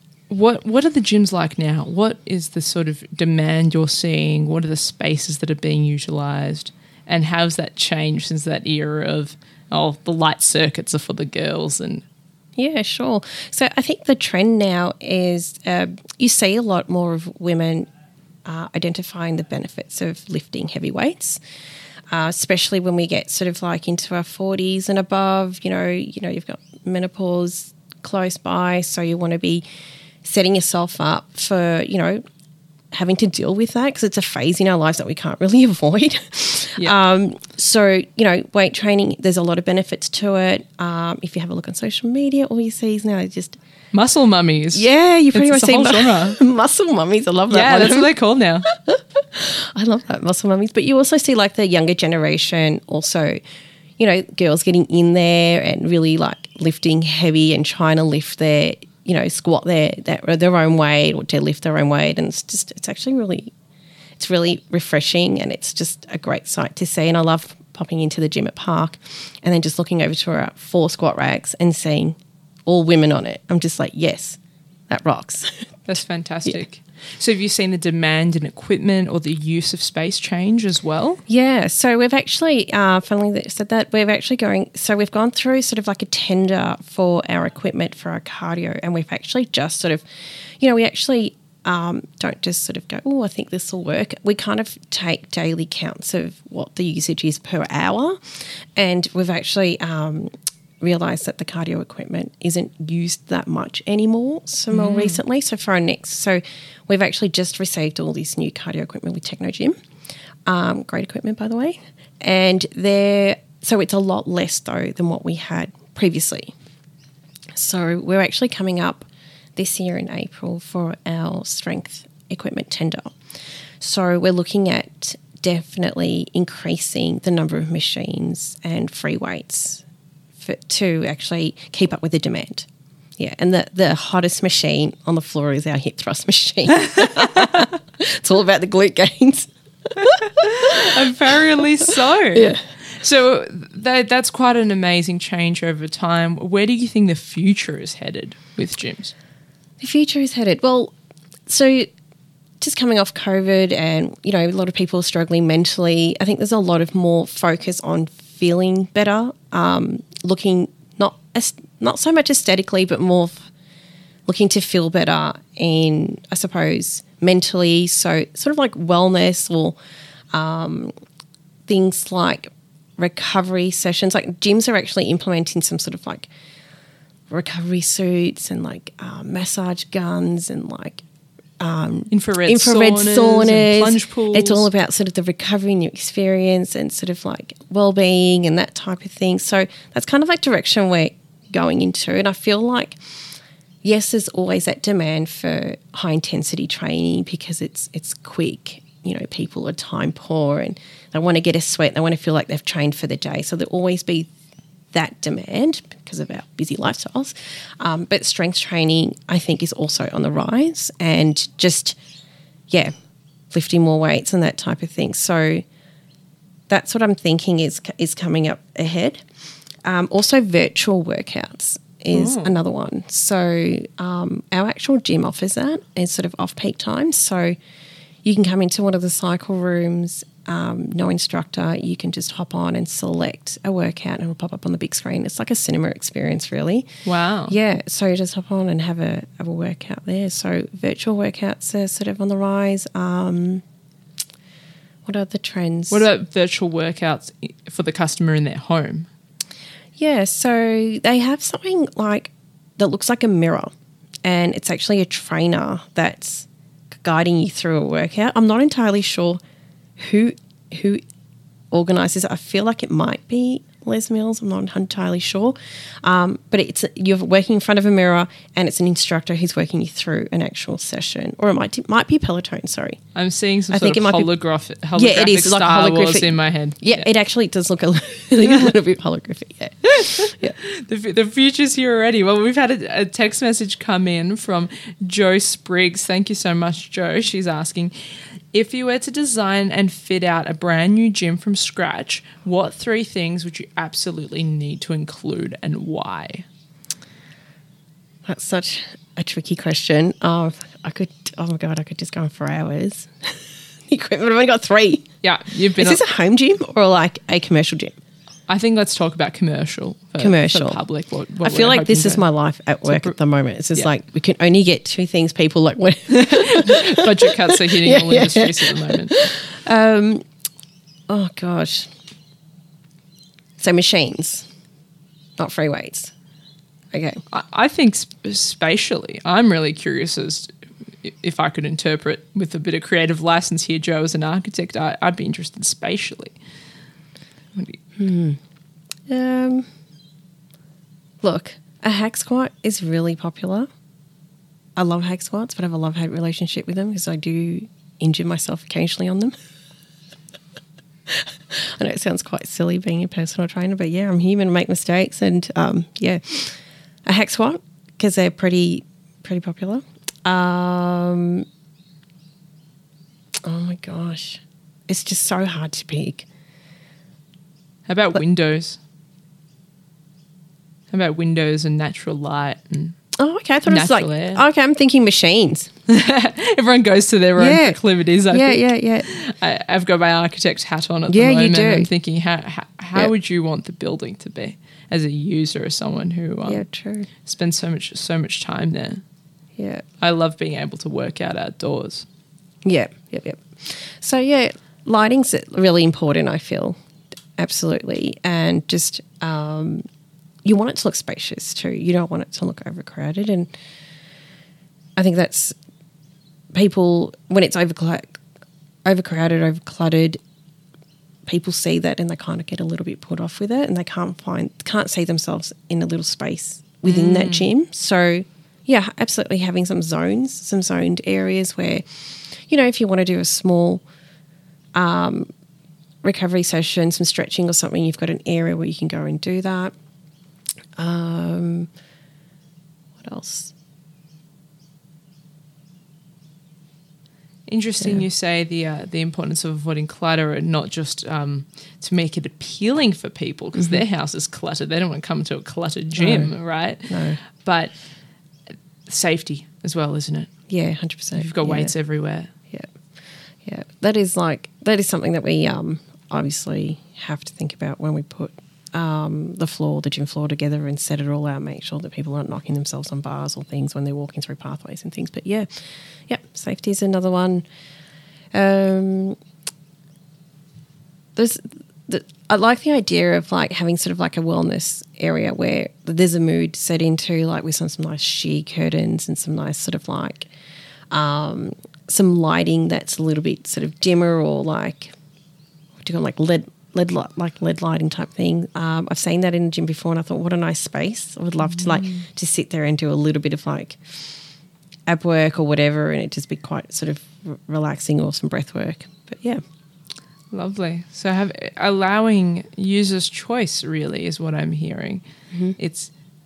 What What are the gyms like now? What is the sort of demand you're seeing? What are the spaces that are being utilised? And how's that changed since that era of oh the light circuits are for the girls and Yeah, sure. So I think the trend now is uh, you see a lot more of women uh, identifying the benefits of lifting heavy weights, uh, especially when we get sort of like into our forties and above. You know, you know, you've got menopause close by, so you want to be setting yourself up for you know having to deal with that because it's a phase in our lives that we can't really avoid. Yeah. Um, so, you know, weight training, there's a lot of benefits to it. Um, if you have a look on social media, all you see is now just, muscle mummies. yeah, you pretty It's much see mu- muscle mummies. I love that Yeah, one. that's what they're called now. I love that, muscle mummies. But you also see like the younger generation also, you know, girls getting in there and really like lifting heavy and trying to lift their, you know, squat their, their, their own weight or deadlift their own weight. And it's just, it's actually really it's really refreshing and it's just a great sight to see. And I love popping into the gym at PARC and then just looking over to our four squat racks and seeing all women on it. I'm just like, yes, that rocks. That's fantastic. So have you seen the demand in equipment or the use of space change as well? yeah. So we've actually, uh, funnily that said that, we've actually going, so we've gone through sort of like a tender for our equipment for our cardio and we've actually just sort of, you know, we actually um, don't just sort of go, oh, I think this will work. We kind of take daily counts of what the usage is per hour. And we've actually um, realised that the cardio equipment isn't used that much anymore. So more recently, so for our next, so we've actually just received all this new cardio equipment with Technogym. Um, great equipment, by the way. And they're, so it's a lot less though than what we had previously. So we're actually coming up this year in April for our strength equipment tender. So we're looking at definitely increasing the number of machines and free weights for, to actually keep up with the demand. Yeah, and the, the hottest machine on the floor is our hip thrust machine. it's all about the glute gains. Apparently so. Yeah. So that that's quite an amazing change over time. Where do you think the future is headed with gyms? The future is headed. Well, so just coming off COVID and, you know, a lot of people struggling mentally. I think there's a lot of more focus on feeling better, um, looking not as, not so much aesthetically, but more f- looking to feel better in, I suppose, mentally. So sort of like wellness or um, things like recovery sessions. Like gyms are actually implementing some sort of like recovery suits and like um, massage guns and like Infrared, infrared saunas, saunas, and plunge pools. It's all about sort of the recovery in your experience and sort of like well-being and that type of thing. So that's kind of like direction we're going into, and I feel like yes, there's always that demand for high intensity training because it's it's quick. You know, people are time poor and they want to get a sweat. They want to feel like they've trained for the day. So there'll always be that demand because of our busy lifestyles. Um, but strength training, I think, is also on the rise and just, yeah, lifting more weights and that type of thing. So that's what I'm thinking is is coming up ahead. Um, also, virtual workouts is another one. So um, our actual gym offers that as sort of off peak times. So you can come into one of the cycle rooms, um, no instructor. You can just hop on and select a workout, and it'll pop up on the big screen. It's like a cinema experience, really. wow. Yeah, so just hop on and have a have a workout there. So virtual workouts are sort of on the rise. Um, what are the trends? What about virtual workouts for the customer in their home? Yeah, so they have something like that looks like a mirror, and it's actually a trainer that's guiding you through a workout. I'm not entirely sure who who organises it. I feel like it might be Les Mills. I'm not entirely sure, um, but it's you're working in front of a mirror, and it's an instructor who's working you through an actual session, or it might might be Peloton. Sorry. I'm seeing some I sort think of it might be- holographic, holographic Yeah, it is, like Star Wars holographic- in my head. Yeah, it actually does look a little, a little bit holographic. Yeah. yeah. The, the future's here already. Well, we've had a, a text message come in from Joe Spriggs. Thank you so much, Joe. She's asking if you were to design and fit out a brand new gym from scratch, what three things would you absolutely need to include and why? That's such a tricky question. Oh, I could. Oh my god, I could just go on for hours. equipment. I've only got three. Yeah, you've been. Is this a home gym or like a commercial gym? I think let's talk about commercial. For, Commercial. for public. What, what I feel like this is my life at work pr- at the moment. It's just Yeah. like we can only get two things. People like when budget cuts are hitting Yeah, all yeah. industries at the moment. Um, oh gosh. So machines, not free weights. Okay. I, I think sp- spatially, I'm really curious as to if I could interpret with a bit of creative license here, Joe, as an architect. I, I'd be interested spatially. You- Um, look, a hack squat is really popular. I love hack squats, but I have a love hate relationship with them because I do injure myself occasionally on them. I know it sounds quite silly being a personal trainer, but yeah, I'm human, make mistakes, and um, yeah, a hack squat because they're pretty pretty popular. Um, oh my gosh, it's just so hard to pick. How about windows? How about windows and natural light? And Oh, okay. I thought it was like air. okay. I'm thinking machines. everyone goes to their own Yeah. proclivities. I yeah, think. yeah, yeah. I, I've got my architect hat on at Yeah, the you moment. do. I'm thinking, how how, how Yeah. would you want the building to be as a user, as someone who um, Yeah, true. spends so much so much time there? Yeah, I love being able to work out outdoors. yeah, yep, yep. So yeah, lighting's really important. I feel absolutely, and just um, you want it to look spacious too. You don't want it to look overcrowded, and I think that's people when it's overcla- overcrowded, overcluttered. People see that and they kind of get a little bit put off with it, and they can't find can't see themselves in a little space within that gym. So, yeah, absolutely having some zones, some zoned areas where, you know, if you want to do a small um, recovery session, some stretching or something, you've got an area where you can go and do that. Um, what else? Interesting, Yeah. you say the uh, the importance of avoiding clutter and not just um, to make it appealing for people because their house is cluttered. They don't want to come to a cluttered gym, right? No. But safety as well, isn't it? Yeah, hundred percent. You've got yeah. weights everywhere. Yeah, yeah. That is like that is something that we um, obviously have to think about when we put um, the floor, the gym floor together and set it all out. Make sure that people aren't knocking themselves on bars or things when they're walking through pathways and things. But yeah, yeah. Safety is another one. Um, there's the, I like the idea of like having sort of like a wellness area where there's a mood set into like with some some nice sheer curtains and some nice sort of like um, some lighting that's a little bit sort of dimmer or like what do you call it, like lead lead like lead lighting type thing. Um, I've seen that in the gym before, and I thought, what a nice space. I would love to like to sit there and do a little bit of like ab work or whatever, and it just be quite sort of relaxing or some breath work. But yeah, Lovely. So have allowing users choice really is what I'm hearing. Mm-hmm. It's